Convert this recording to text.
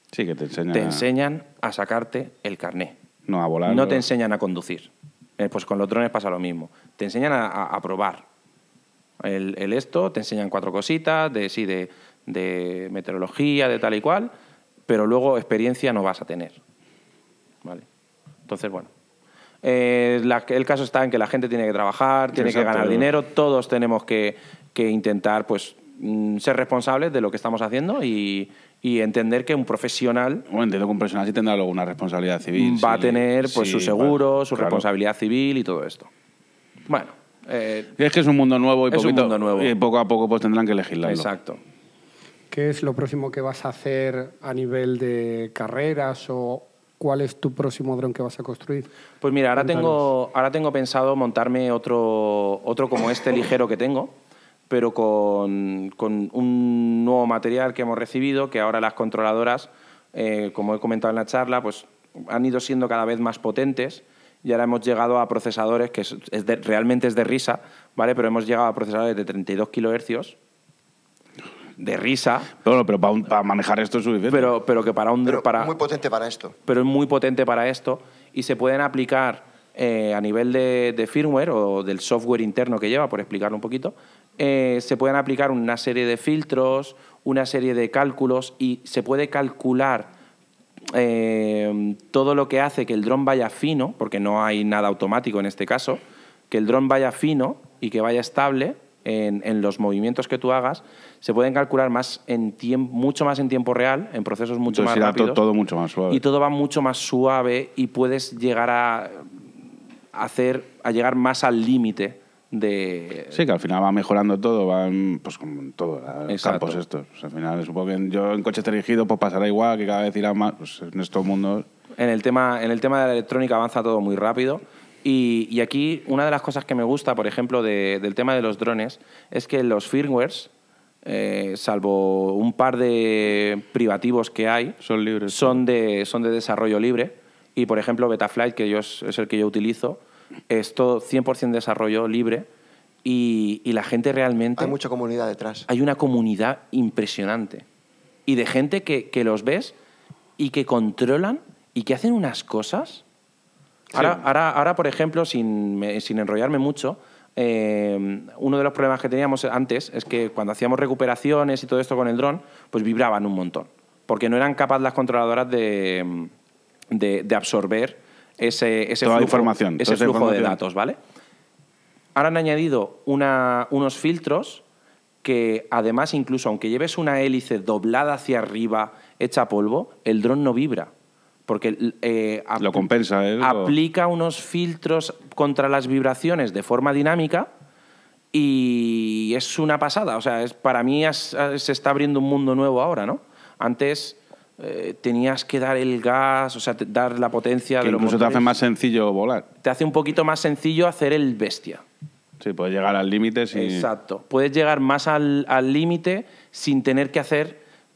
Sí, que te enseña. Te enseñan a sacarte el carnet. No, a volar. No te enseñan a conducir. Eh, pues con los drones pasa lo mismo. Te enseñan a, a- a probar el, el esto, te enseñan cuatro cositas de, sí, de, de meteorología, de tal y cual, pero luego experiencia no vas a tener. ¿Vale? Entonces, bueno. Eh, la- el caso está en que la gente tiene que trabajar, tiene que Exacto. ganar dinero, todos tenemos que, que intentar pues, mm, ser responsables de lo que estamos haciendo y, y entender que un profesional Bueno, entiendo que un profesional sí tendrá luego una responsabilidad civil. va a sí, tener pues, su seguro, vale, su claro. responsabilidad civil y todo esto. Bueno, eh, Es que es un mundo nuevo y Es un poquito, mundo nuevo. y poco a poco pues tendrán que legislarlo. exacto. ¿Qué es lo próximo que vas a hacer a nivel de carreras o cuál es tu próximo dron que vas a construir? Pues mira, ahora Cuéntanos. tengo, ahora tengo pensado montarme otro, otro como este ligero que tengo, pero con, con un nuevo material que hemos recibido, que ahora las controladoras, eh, como he comentado en la charla, pues han ido siendo cada vez más potentes y ahora hemos llegado a procesadores que es, es de- realmente es de risa, ¿vale? Pero hemos llegado a procesadores de 32 kilohercios de risa, Pero, pero para, manejar esto es suficiente. pero, pero que para un Pero para, muy potente para esto. pero es muy potente para esto y se pueden aplicar eh, a nivel de, de firmware o del software interno que lleva, por explicarlo un poquito, eh, se pueden aplicar una serie de filtros, una serie de cálculos y se puede calcular eh, todo lo que hace que el dron vaya fino, porque no hay nada automático en este caso, que el dron vaya fino y que vaya estable en, en los movimientos que tú hagas, se pueden calcular más en tiemp- mucho más en tiempo real, en procesos mucho Entonces más rápidos. todo mucho más suave. Y todo va mucho más suave y puedes llegar a hacer, a llegar más al límite de... Sí, que al final va mejorando todo, va en, pues como todo, los campos estos. Al final supongo que yo en coches dirigidos pues pasará igual, que cada vez irá más, pues en estos mundos... En el tema, en el tema de la electrónica avanza todo muy rápido. Y, y aquí una de las cosas que me gusta, por ejemplo, de- del tema de los drones, es que los firmwares, eh, salvo un par de privativos que hay, Son libres. son de, son de desarrollo libre. Y, por ejemplo, Betaflight, que yo es, es el que yo utilizo, es todo 100% desarrollo libre. Y, y la gente realmente... Hay mucha comunidad detrás. hay una comunidad impresionante. Y de gente que, que los ves y que controlan y que hacen unas cosas. Ahora, ahora, ahora por ejemplo, sin, sin enrollarme mucho, eh, uno de los problemas que teníamos antes es que cuando hacíamos recuperaciones y todo esto con el dron, pues vibraban un montón. Porque no eran capaces las controladoras de, de, de absorber ese, ese Toda flujo, información, ese flujo de datos, ¿vale? Ahora han añadido una- unos filtros que además incluso aunque lleves una hélice doblada hacia arriba, hecha polvo, el dron no vibra. Porque eh, Lo compensa, ¿eh? Aplica unos filtros contra las vibraciones de forma dinámica Y es una pasada, o sea, es, para mí es- se está abriendo un mundo nuevo ahora, ¿no? Antes eh, tenías que dar el gas, o sea, te- dar la potencia Que de los incluso te hace motores. más sencillo volar. Te hace un poquito más sencillo hacer el bestia. Sí, puedes llegar al límite sin... Exacto. Puedes llegar más al al límite sin tener que hacer